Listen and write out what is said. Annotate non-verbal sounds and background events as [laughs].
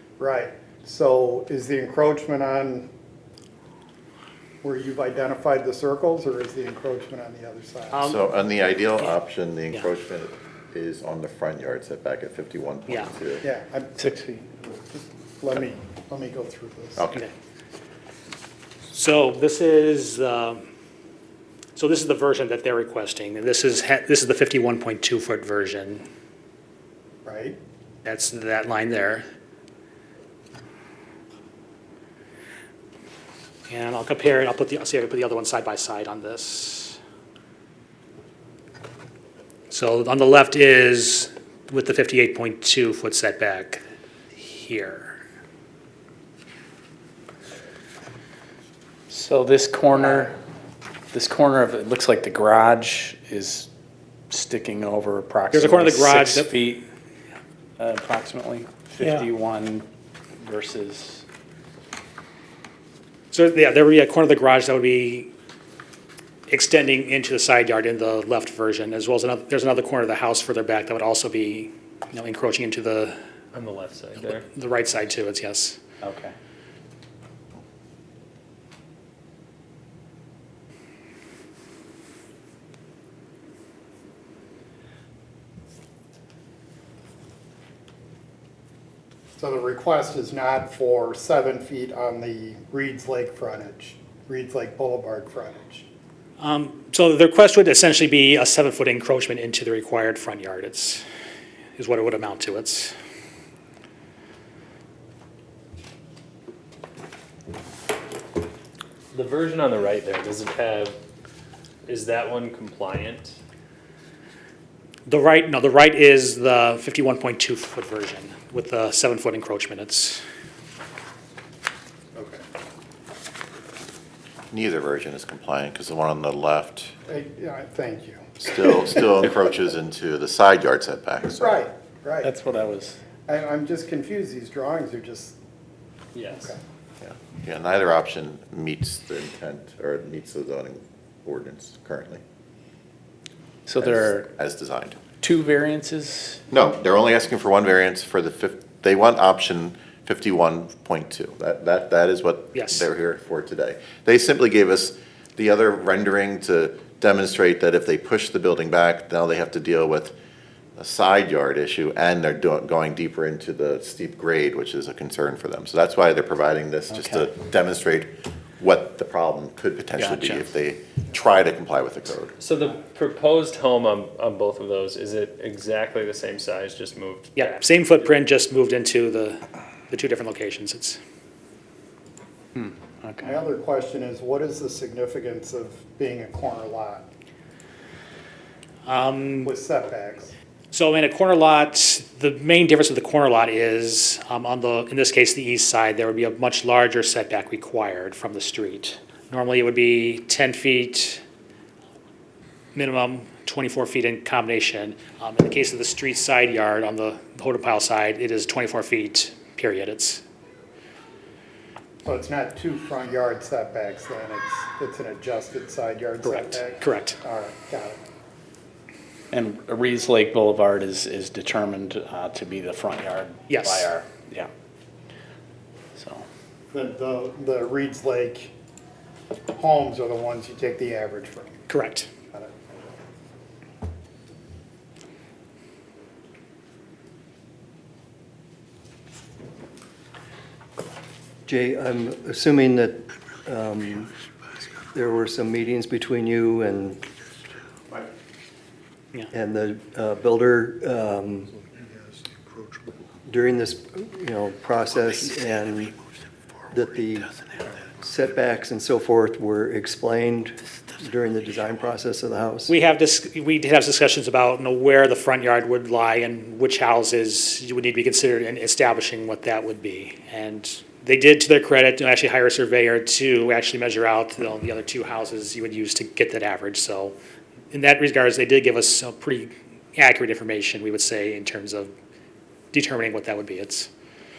Right, so is the encroachment on where you've identified the circles, or is the encroachment on the other side? um, So on the ideal option, the Yeah. encroachment is on the front yard setback at fifty-one point two. Yeah, I'm, Six feet. let me, let me go through this. Oh. Okay, Okay. So this is, uh, so this is the version that they're requesting, and this is, ha- this is the fifty-one point two foot version. Right, That's that line there. And I'll compare it, I'll put the, I'll see if I can put the other one side by side on this. So on the left is with the 58.2 foot setback here. So this corner, this corner of, it looks like the garage is sticking over approximately. corner of the garage Six that- feet, uh, approximately, Yeah. 51 versus, So, yeah, there would be a corner of the garage that would be extending into the side yard in the left version, as well as another, there's another corner of the house further back that would also be, you know, encroaching into the, on the left side there. the right side too, it's yes. Okay. so the request is not for seven feet on the Reed's Lake frontage, Reed's Lake Boulevard frontage. Um, So the request would essentially be a seven-foot encroachment into the required front yard, it's, is what it would amount to, it's. The version on the right there, does it have, is that one compliant? The right, no, the right is the fifty-one point two foot version with the seven-foot encroachment, it's, Okay. neither version is compliant, because the one on the left Yeah, thank you. still, still [laughs] encroaches into the side yard setback, so. Right, right. That's what I was, I, I'm just confused, these drawings are just, Yes. Okay. yeah. Yeah, neither option meets the intent, or meets the zoning ordinance currently. so there are As as designed. two variances? No, they're only asking for one variance for the fif, they want option fifty-one point two. That, that, that is what Yes. they're here for today. They simply gave us the other rendering to demonstrate that if they push the building back, now they have to deal with a side yard issue and they're do- going deeper into the steep grade, which is a concern for them. So that's why they're providing this, just to demonstrate what the problem could potentially be Gotcha. if they try to comply with the code. So the proposed home on, on both of those, is it exactly the same size, just moved? yeah, back? same footprint, just moved into the, the two different locations, it's. my Okay. other question is, what is the significance of being a corner lot? Um. With setbacks, So in a corner lot, the main difference with the corner lot is, um, on the, in this case, the east side, there would be a much larger setback required from the street. Normally, it would be ten feet minimum, twenty-four feet in combination. Um, in the case of the street side yard, on the Hoden Pile side, it is twenty-four feet, period, it's, so it's not two front yard setbacks then, it's, it's an adjusted side yard correct, setback? correct. All right, got it. And Reeves Lake Boulevard is, is determined uh, to be the front yard. Yes. By our, yeah. So, The, the, the Reed's Lake homes are the ones you take the average from. Correct. Got it. Jay, I'm assuming that um, there were some meetings between you and, Yeah. and the uh, builder um, during this, you know, process, and that the setbacks and so forth were explained during the design process of the house? We have this, we did have discussions about, you know, where the front yard would lie and which houses you would need to be considered in establishing what that would be. And they did, to their credit, to actually hire a surveyor to actually measure out, you know, the other two houses you would use to get that average, so in that regards, they did give us some pretty accurate information, we would say, in terms of determining what that would be, it's,